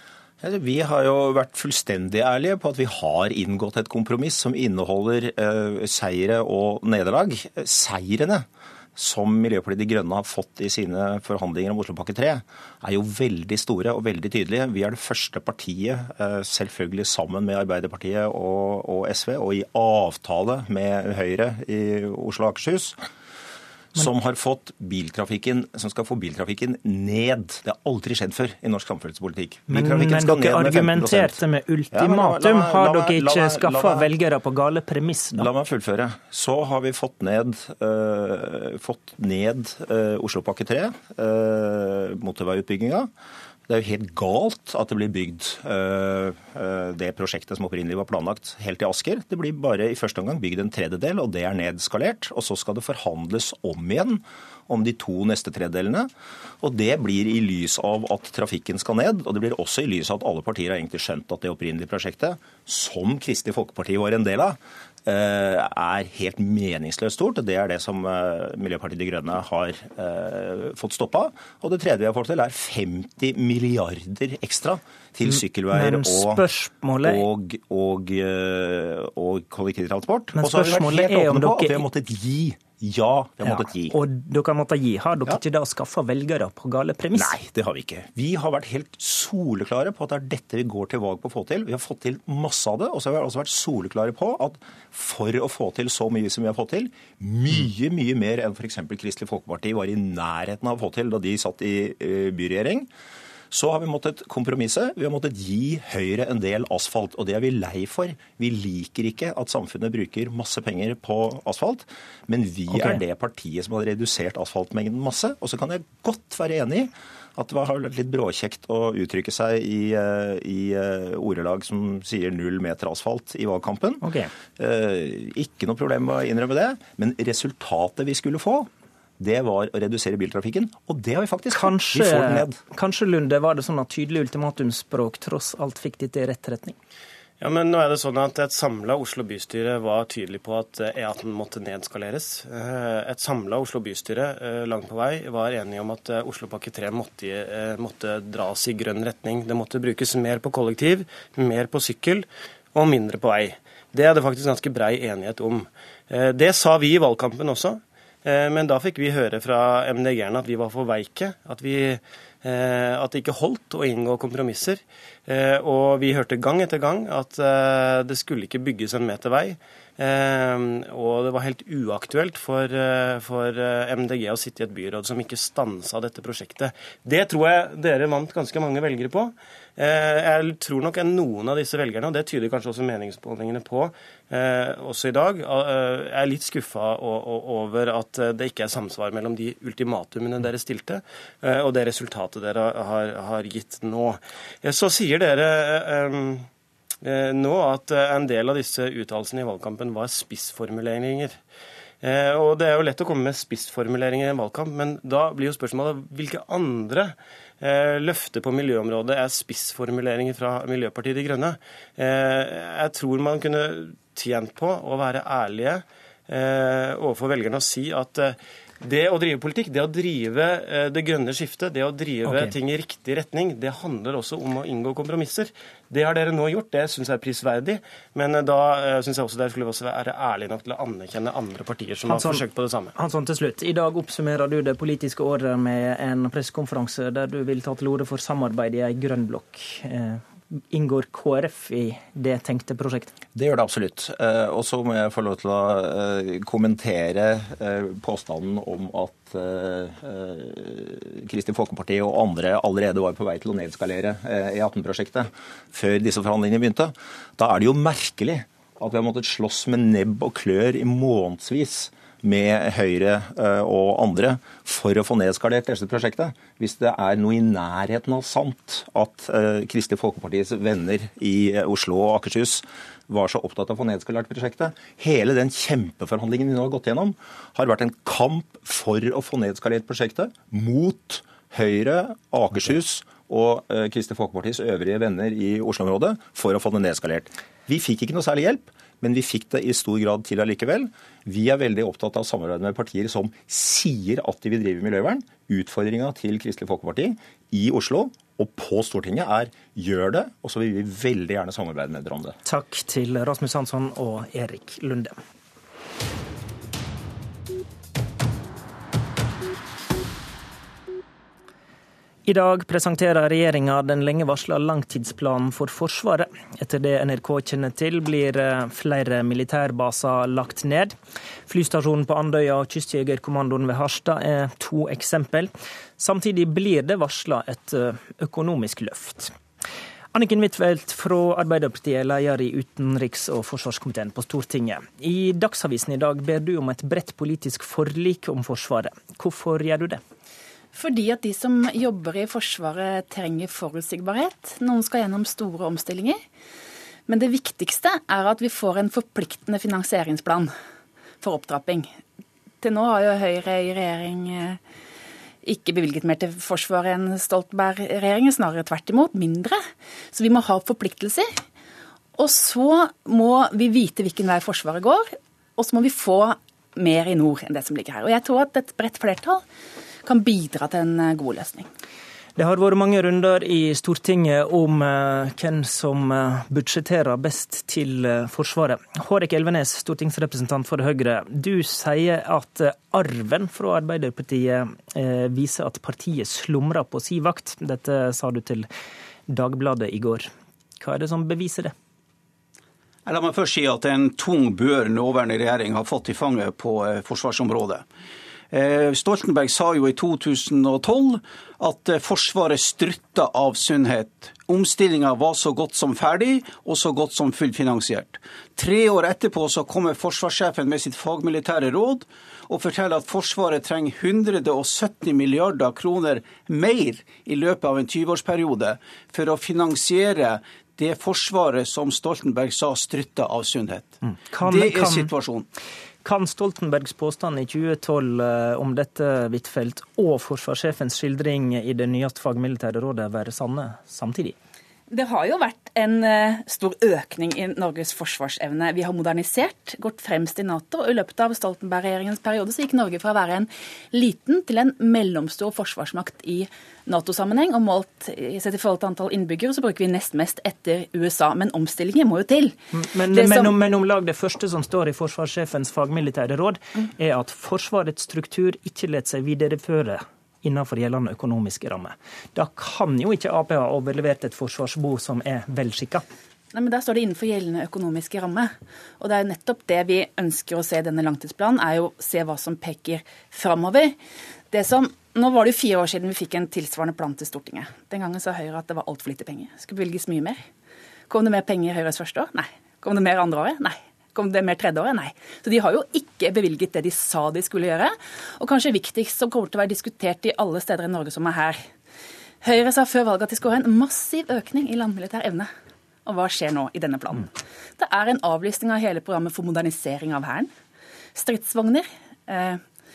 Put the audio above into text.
Vi har jo vært fullstendig ærlige på at vi har inngått et kompromiss som inneholder uh, seire og nederlag. Seirene som Miljøpartiet De Grønne har fått i sine forhandlinger om Oslopakke 3, er jo veldig store og veldig tydelige. Vi er det første partiet, uh, selvfølgelig sammen med Arbeiderpartiet og SV, og i avtale med Høyre i Oslo og Akershus, som har fått biltrafikken, som skal få biltrafikken ned. Det har aldri skjedd før i norsk samferdselspolitikk. Men, men dere argumenterte med ultimatum. Ja, har dere ikke skaffa velgere på gale premiss? Da? La meg fullføre. Så har vi fått ned, uh, fått ned uh, Oslopakke 3, uh, motorveiutbygginga. Det er jo helt galt at det blir bygd det prosjektet som opprinnelig var planlagt, helt til Asker. Det blir bare i første omgang bygd en tredjedel, og det er nedskalert. Og så skal det forhandles om igjen om de to neste tredelene. Og det blir i lys av at trafikken skal ned, og det blir også i lys av at alle partier har egentlig skjønt at det opprinnelige prosjektet, som Kristelig Folkeparti var en del av, er helt meningsløst stort. og Det er det som Miljøpartiet De Grønne har fått stoppa. Og det tredje vi har fått til, er 50 milliarder ekstra til sykkelveier og, og, og, og kollektivtransport. Men spørsmålet helt åpne på At vi har måttet gi ja, vi har måttet gi. Og dere har måttet gi. Har dere ja. ikke da skaffa velgere på gale premiss? Nei, det har vi ikke. Vi har vært helt soleklare på at det er dette vi går til valg på å få til. Vi har fått til masse av det. Og så har vi også vært soleklare på at for å få til så mye som vi har fått til, mye, mye mer enn f.eks. Kristelig Folkeparti var i nærheten av å få til da de satt i byregjering, Så har vi måttet kompromisse. Vi har måttet gi Høyre en del asfalt, og det er vi lei for. Vi liker ikke at samfunnet bruker masse penger på asfalt, men vi okay. er det partiet som har redusert asfaltmengden masse. Og så kan jeg godt være enig i at det har vært litt bråkjekt å uttrykke seg i, eh, i eh, ordelag som sier null meter asfalt i valgkampen. Okay. Eh, ikke noe problem med å innrømme det, men resultatet vi skulle få, det var å redusere biltrafikken, og det har vi faktisk kanskje, vi får den ned. Kanskje, Lunde, var det sånn at tydelig ultimatumsspråk tross alt fikk dette i rett retning? Ja, men nå er det sånn at Et samla Oslo bystyre var tydelig på at E18 måtte nedskaleres. Eh, et samla Oslo bystyre eh, langt på vei var enige om at eh, Oslopakke 3 måtte, måtte dras i grønn retning. Det måtte brukes mer på kollektiv, mer på sykkel og mindre på vei. Det er det faktisk ganske brei enighet om. Det sa vi i valgkampen også. Men da fikk vi høre fra MDG-erne at vi var for veike. At vi Eh, at det ikke holdt å inngå kompromisser. Eh, og vi hørte gang etter gang at eh, det skulle ikke bygges en meter vei. Og det var helt uaktuelt for, for MDG å sitte i et byråd som ikke stansa dette prosjektet. Det tror jeg dere vant ganske mange velgere på. Eh, jeg tror nok noen av disse velgerne, og det tyder kanskje også meningsmålingene på eh, også i dag, eh, er litt skuffa over at det ikke er samsvar mellom de ultimatumene dere stilte, og det resultatet dere har, har gitt nå. Så sier dere nå at en del av disse uttalelsene i valgkampen var spissformuleringer. Og Det er jo lett å komme med spissformuleringer i en valgkamp, men da blir jo spørsmålet hvilke andre løfter på miljøområdet er spissformuleringer fra Miljøpartiet De Grønne. Eh, jeg tror man kunne tjent på å være ærlige eh, overfor velgerne og si at det å drive politikk, det å drive eh, det grønne skiftet, det å drive okay. ting i riktig retning, det handler også om å inngå kompromisser. Det har dere nå gjort, det syns jeg er prisverdig. Men eh, da uh, syns jeg også dere skulle også være ærlige nok til å anerkjenne andre partier som Hansson, har forsøkt på det samme. Hansson, til slutt. I dag oppsummerer du det politiske året med en pressekonferanse der du vil ta til orde for samarbeid i ei grønn blokk. Inngår KrF i det tenkte prosjektet? Det gjør det absolutt. Eh, og så må jeg få lov til å eh, kommentere eh, påstanden om at Kristelig Folkeparti og andre allerede var på vei til å nedskalere E18-prosjektet før disse forhandlingene begynte. Da er det jo merkelig at vi har måttet slåss med nebb og klør i månedsvis med Høyre eh, og andre for å få nedskalert dette prosjektet. Hvis det er noe i nærheten av sant at eh, Kristelig Folkepartis venner i eh, Oslo og Akershus var så opptatt av å få nedskalert prosjektet. Hele den kjempeforhandlingen vi nå har gått gjennom, har vært en kamp for å få nedskalert prosjektet mot Høyre, Akershus og Kristelig Folkepartis øvrige venner i Oslo-området for å få det nedskalert. Vi fikk ikke noe særlig hjelp men vi fikk det i stor grad til allikevel. Vi er veldig opptatt av samarbeid med partier som sier at de vil drive miljøvern. Utfordringa til Kristelig Folkeparti i Oslo og på Stortinget er gjør det, og så vil vi veldig gjerne samarbeide med dere om det. Takk til Rasmus Hansson og Erik Lunde. I dag presenterer regjeringa den lenge varsla langtidsplanen for Forsvaret. Etter det NRK kjenner til, blir eh, flere militærbaser lagt ned. Flystasjonen på Andøya og Kystjegerkommandoen ved Harstad er to eksempel. Samtidig blir det varsla et eh, økonomisk løft. Anniken Huitfeldt fra Arbeiderpartiet, leder i utenriks- og forsvarskomiteen på Stortinget. I Dagsavisen i dag ber du om et bredt politisk forlik om Forsvaret. Hvorfor gjør du det? Fordi at de som jobber i Forsvaret trenger forutsigbarhet. Noen skal gjennom store omstillinger. Men det viktigste er at vi får en forpliktende finansieringsplan for opptrapping. Til nå har jo Høyre i regjering eh, ikke bevilget mer til Forsvaret enn Stoltenberg-regjeringen, snarere tvert imot, mindre. Så vi må ha forpliktelser. Og så må vi vite hvilken vei Forsvaret går, og så må vi få mer i nord enn det som ligger her. Og jeg tror at et bredt flertall kan bidra til en eh, god løsning. Det har vært mange runder i Stortinget om eh, hvem som eh, budsjetterer best til Forsvaret. Hårek Elvenes, stortingsrepresentant for Høyre. Du sier at arven fra Arbeiderpartiet viser at partiet slumrer på si vakt. Dette sa du til Dagbladet i går. Hva er det som beviser det? La meg først si at en tung bør nåværende regjering har fått i fanget på forsvarsområdet. Stoltenberg sa jo i 2012 at Forsvaret strutta av sunnhet. Omstillinga var så godt som ferdig, og så godt som fullfinansiert. Tre år etterpå så kommer forsvarssjefen med sitt fagmilitære råd og forteller at Forsvaret trenger 170 milliarder kroner mer i løpet av en 20-årsperiode for å finansiere det Forsvaret som Stoltenberg sa strutta av sunnhet. Mm. Kan, det er kan, situasjonen. Kan Stoltenbergs påstand i 2012 eh, om dette, Huitfeldt, og forsvarssjefens skildring i det nyeste fagmilitære rådet være sanne samtidig? Det har jo vært en eh, stor økning i Norges forsvarsevne. Vi har modernisert, gått fremst i Nato. og I løpet av Stoltenberg-regjeringens periode så gikk Norge fra å være en liten til en mellomstor forsvarsmakt i Nato-sammenheng. Og målt sett i forhold til antall innbyggere så bruker vi nest mest etter USA. Men omstillinger må jo til. Men, men, som... men, om lag det første som står i forsvarssjefens fagmilitære råd, mm. er at Forsvarets struktur ikke lar seg videreføre innenfor gjeldende økonomiske rammer. Da kan jo ikke Ap ha overlevert et forsvarsbo som er velskikka. Nei, men Der står det innenfor gjeldende økonomiske ramme. Og det er nettopp det vi ønsker å se i denne langtidsplanen, er jo å se hva som peker framover. Det som, nå var det jo fire år siden vi fikk en tilsvarende plan til Stortinget. Den gangen sa Høyre at det var altfor lite penger. Skulle bevilges mye mer. Kom det mer penger i Høyres første år? Nei. Kom det mer andre året? Nei. Kom det mer tredje året? Nei. Så de har jo ikke bevilget det de sa de skulle gjøre. Og kanskje viktigst, som kommer til å være diskutert i alle steder i Norge som er her. Høyre sa før valget at de skulle ha en massiv økning i landmilitær evne. Og hva skjer nå i denne planen? Det er en avlysning av hele programmet for modernisering av Hæren. Stridsvogner, eh,